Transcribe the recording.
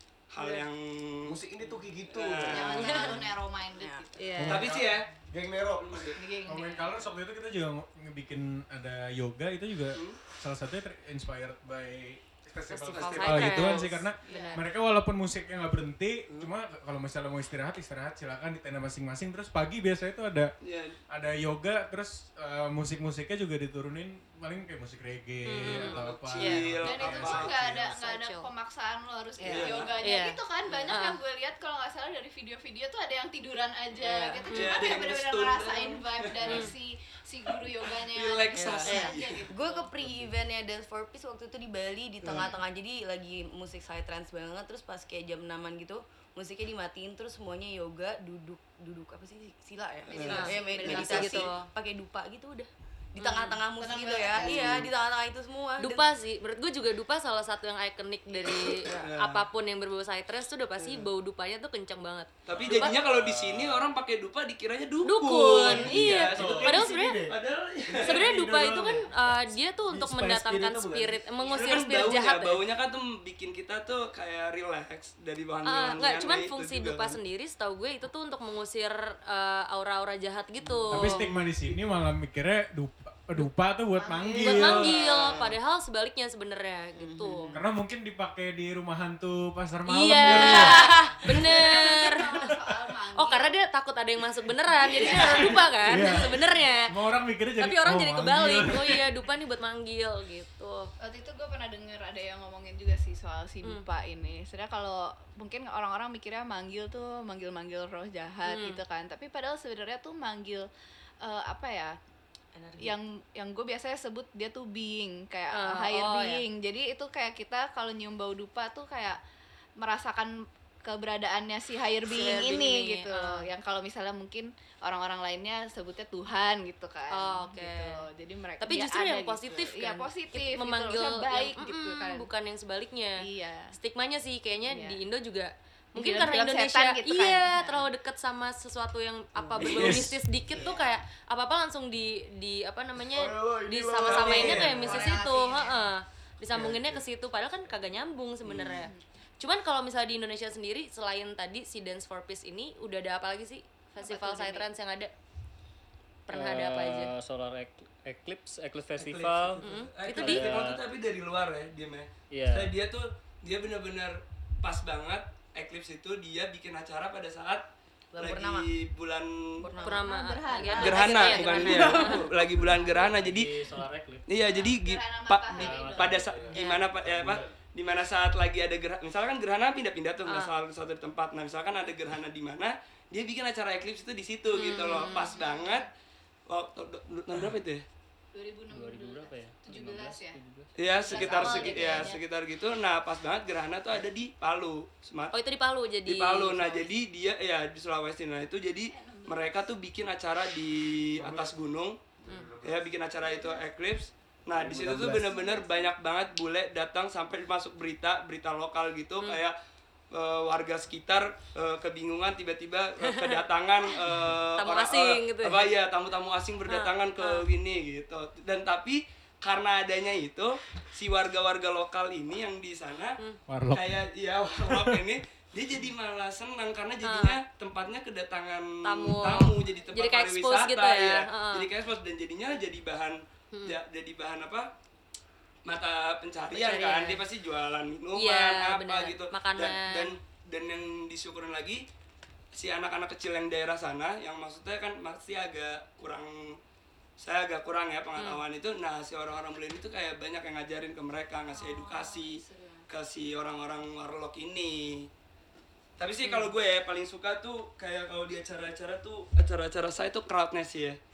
hal yang musik ini tuh kayak gitu. Nah. Jangan terlalu narrow minded gitu. Iya. tapi sih ya Geng Nero. Geng- Komen Colors waktu itu kita juga nge- ngebikin ada yoga itu juga salah satunya inspired by Festival festival gituan Psytrance. sih karena Benar. mereka walaupun musiknya nggak berhenti cuma kalau misalnya mau istirahat istirahat silakan di tenda masing-masing terus pagi biasanya itu ada ya ada yoga terus eh, musik-musiknya juga diturunin paling kayak musik reggae atau apa chill Dan itu tuh nggak ada nggak ada pemaksaan lo harus ikut Iya. yoganya Iya. gitu kan banyak Ah. yang gue lihat kalau nggak salah dari video-video tuh ada yang tiduran aja Iya. gitu Iya, cuma ada kayak yang bener-bener nge-stun. ngerasain vibe dari si si guru yoganya yang Relaksasi. aja gitu. gue ke pre-eventnya Dance for Peace waktu itu di Bali di tengah-tengah jadi lagi musik psytrance banget terus pas kayak jam 6 gitu musiknya dimatiin terus semuanya yoga duduk duduk apa sih sila ya Meditasi. ya med- Meditasi meditasi gitu. pakai dupa gitu udah di tengah-tengah musik Tenang gitu ya banget. iya di tengah-tengah itu semua Dan- Dupa sih, menurut gue juga dupa salah satu yang ikonik dari apa pun yang berbau psytrance tuh udah pasti bau dupanya tuh kenceng banget. tapi jadinya kalau di sini orang pakai dupa dikiranya dukun Dukun, iya. sebetulnya Padahal sebenarnya padahal sebenarnya dupa itu kan uh, dia tuh untuk Spice mendatangkan spirit spirit, mengusir kan spirit baunya, jahat ya. baunya kan tuh bikin kita tuh kayak relax dari bahan Ah, enggak, cuman itu fungsi juga dupa kan. sendiri setahu gue itu tuh untuk mengusir uh, aura-aura jahat gitu. tapi stigma di sini malah mikirnya dupa dupa tuh buat manggil buat manggil, padahal sebaliknya sebenarnya gitu. karena mungkin dipakai di rumah hantu pasar malam Iya, gitu ya. bener. manggil Oh karena dia takut ada yang masuk beneran, jadi dia naruh dupa kan Iya. sebenarnya. Semua orang mikirnya jadi Tapi orang oh, jadi manggil. kebalik. Oh iya, dupa nih buat manggil gitu. waktu itu gue pernah denger ada yang ngomongin juga sih soal si Hmm. dupa ini sebenarnya kalau mungkin orang-orang mikirnya manggil tuh manggil-manggil roh jahat Hmm. gitu kan tapi padahal sebenarnya tuh manggil eh, apa ya Energi. yang yang gue biasanya sebut dia tuh being kayak Ah, higher oh, ya. being jadi itu kayak kita kalau nyium bau dupa tuh kayak merasakan keberadaannya si higher being higher being ini ini, gitu ah. yang kalau misalnya mungkin orang-orang lainnya sebutnya Tuhan gitu kan Oh, oke. gitu. jadi mereka Tapi justru yang gitu. positif kan. iya positif gitu. memanggil Maksudnya baik yang, gitu kan bukan yang sebaliknya. iya Stigmanya sih kayaknya Iya. di Indo juga mungkin Film-film karena Indonesia gitu kan. iya Nah. terlalu dekat sama sesuatu yang apa berbau Yes. mistis dikit tuh kayak apa apa langsung di di apa namanya Oh, lo, ini di lo. sama samainnya Iya, kayak mistis korelasi. itu heeh. disambunginnya ke situ padahal kan kagak nyambung sebenarnya cuman kalau misalnya di Indonesia sendiri selain tadi si Dance for Peace ini udah ada apa lagi sih festival psytrance yang ada pernah ada apa aja Eh, Solar Ec- Eclipse, Eclipse Festival. Eh, Itu itu di- festival tuh tapi dari luar ya dia mah. Iya. Saya dia tuh dia benar-benar pas banget Eclipse itu dia bikin acara pada saat Bulan lagi purnama. bulan Purnama. Gerhana. ada gerhana iya, bukan gerhana. dia. lagi bulan gerhana. Jadi iya jadi gi- Gerhana pa- di- pada sa- gimana pak ya apa di mana saat lagi ada gerhana misalkan gerhana pindah-pindah tuh nggak Ah. selalu satu tempat. Nah misalkan ada gerhana di mana dia bikin acara eclipse itu di situ gitu loh. Hmm. pas banget. Waktu tahun berapa itu ya 2000 berapa ya? 17 ya Ya sekitar awal segi- gitu ya ya. sekitar gitu. Nah pas banget gerhana tuh ada di Palu, oh itu di Palu jadi di Palu. Nah jadi dia ya di Sulawesi. Nah itu jadi mereka tuh bikin acara di atas gunung, ya bikin acara itu eclipse. Nah di situ tuh bener-bener banyak banget bule datang sampai masuk berita berita lokal gitu kayak eh, warga sekitar eh, kebingungan tiba-tiba eh, kedatangan eh, Tamu orang- asing orang- gitu ya? apa ya tamu-tamu asing berdatangan ke ini gitu dan tapi karena adanya itu si warga-warga lokal ini yang di sana Warlock. kayak ya warlock ini dia jadi malah senang karena jadinya tempatnya kedatangan Tamu. jadi tempat Jadi pariwisata gitu ya. ya. Heeh. jadi kayak dan jadinya jadi bahan ja- jadi bahan apa mata pencarian, Pencarian. kan dia pasti jualan minuman Iya, apa benar. gitu Makanan. dan dan dan yang disyukurin lagi si anak-anak kecil yang daerah sana yang maksudnya kan masih agak kurang saya agak kurang ya pengetahuan Hmm. itu nah si orang-orang bule itu kayak banyak yang ngajarin ke mereka ngasih edukasi ke si orang-orang warlock ini tapi sih kalau gue ya paling suka tuh kayak kalau di acara-acara tuh acara-acara saya tuh crowdness ya